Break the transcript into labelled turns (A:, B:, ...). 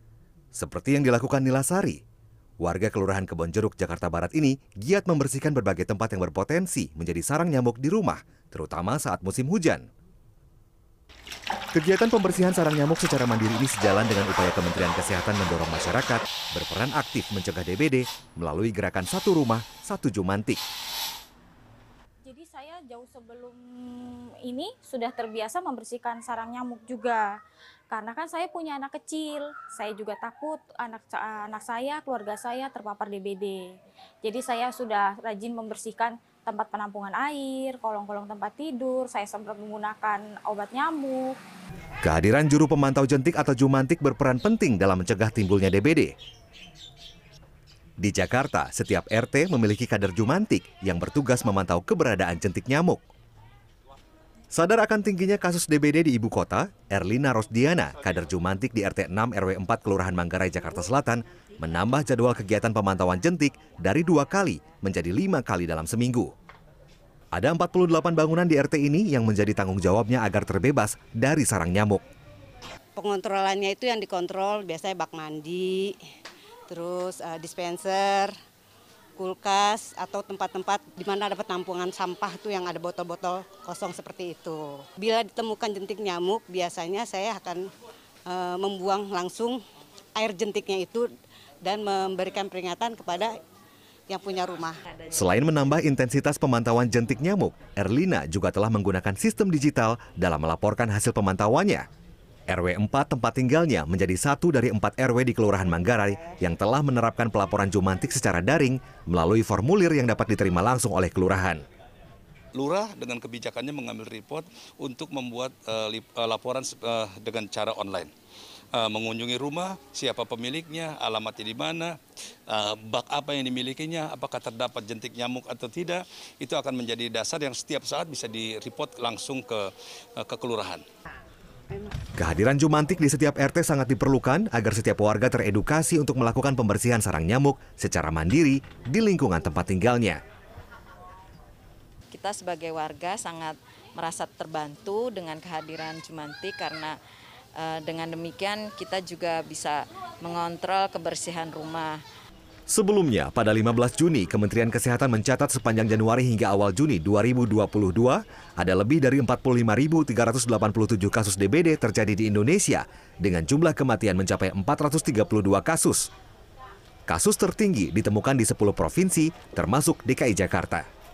A: Seperti yang dilakukan Nila Sari, warga Kelurahan Kebonjeruk, Jakarta Barat ini giat membersihkan berbagai tempat yang berpotensi menjadi sarang nyamuk di rumah, terutama saat musim hujan. Kegiatan pembersihan sarang nyamuk secara mandiri ini sejalan dengan upaya Kementerian Kesehatan mendorong masyarakat berperan aktif mencegah DBD melalui gerakan satu rumah, satu jumantik.
B: Jadi saya jauh sebelum ini sudah terbiasa membersihkan sarang nyamuk juga. Karena kan saya punya anak kecil, saya juga takut anak anak saya, keluarga saya terpapar DBD. Jadi saya sudah rajin membersihkan tempat penampungan air, kolong-kolong tempat tidur, saya sempat menggunakan obat nyamuk.
A: Kehadiran juru pemantau jentik atau jumantik berperan penting dalam mencegah timbulnya DBD. Di Jakarta, setiap RT memiliki kader jumantik yang bertugas memantau keberadaan jentik nyamuk. Sadar akan tingginya kasus DBD di ibu kota, Erlina Rosdiana, kader jumantik di RT 6 RW 4 Kelurahan Manggarai, Jakarta Selatan, menambah jadwal kegiatan pemantauan jentik dari dua kali menjadi lima kali dalam seminggu. Ada 48 bangunan di RT ini yang menjadi tanggung jawabnya agar terbebas dari sarang nyamuk.
C: Pengontrolannya itu yang dikontrol biasanya bak mandi, terus uh, dispenser, kulkas atau tempat-tempat di mana ada penampungan sampah tuh yang ada botol-botol kosong seperti itu. Bila ditemukan jentik nyamuk, biasanya saya akan uh, membuang langsung air jentiknya itu dan memberikan peringatan kepada yang punya rumah.
A: Selain menambah intensitas pemantauan jentik nyamuk, Erlina juga telah menggunakan sistem digital dalam melaporkan hasil pemantauannya. RW 4 tempat tinggalnya menjadi satu dari empat RW di Kelurahan Manggarai yang telah menerapkan pelaporan jumantik secara daring melalui formulir yang dapat diterima langsung oleh kelurahan.
D: Lurah dengan kebijakannya mengambil report untuk membuat uh, laporan uh, dengan cara online. Uh, mengunjungi rumah, siapa pemiliknya, alamatnya di mana, uh, bak apa yang dimilikinya, apakah terdapat jentik nyamuk atau tidak, itu akan menjadi dasar yang setiap saat bisa direport langsung ke, uh, ke kelurahan.
A: Kehadiran jumantik di setiap RT sangat diperlukan agar setiap warga teredukasi untuk melakukan pembersihan sarang nyamuk secara mandiri di lingkungan tempat tinggalnya.
E: Kita sebagai warga sangat merasa terbantu dengan kehadiran jumantik karena uh, dengan demikian kita juga bisa mengontrol kebersihan rumah.
A: Sebelumnya, pada 15 Juni, Kementerian Kesehatan mencatat sepanjang Januari hingga awal Juni 2022, ada lebih dari 45.387 kasus DBD terjadi di Indonesia, dengan jumlah kematian mencapai 432 kasus. Kasus tertinggi ditemukan di 10 provinsi, termasuk DKI Jakarta.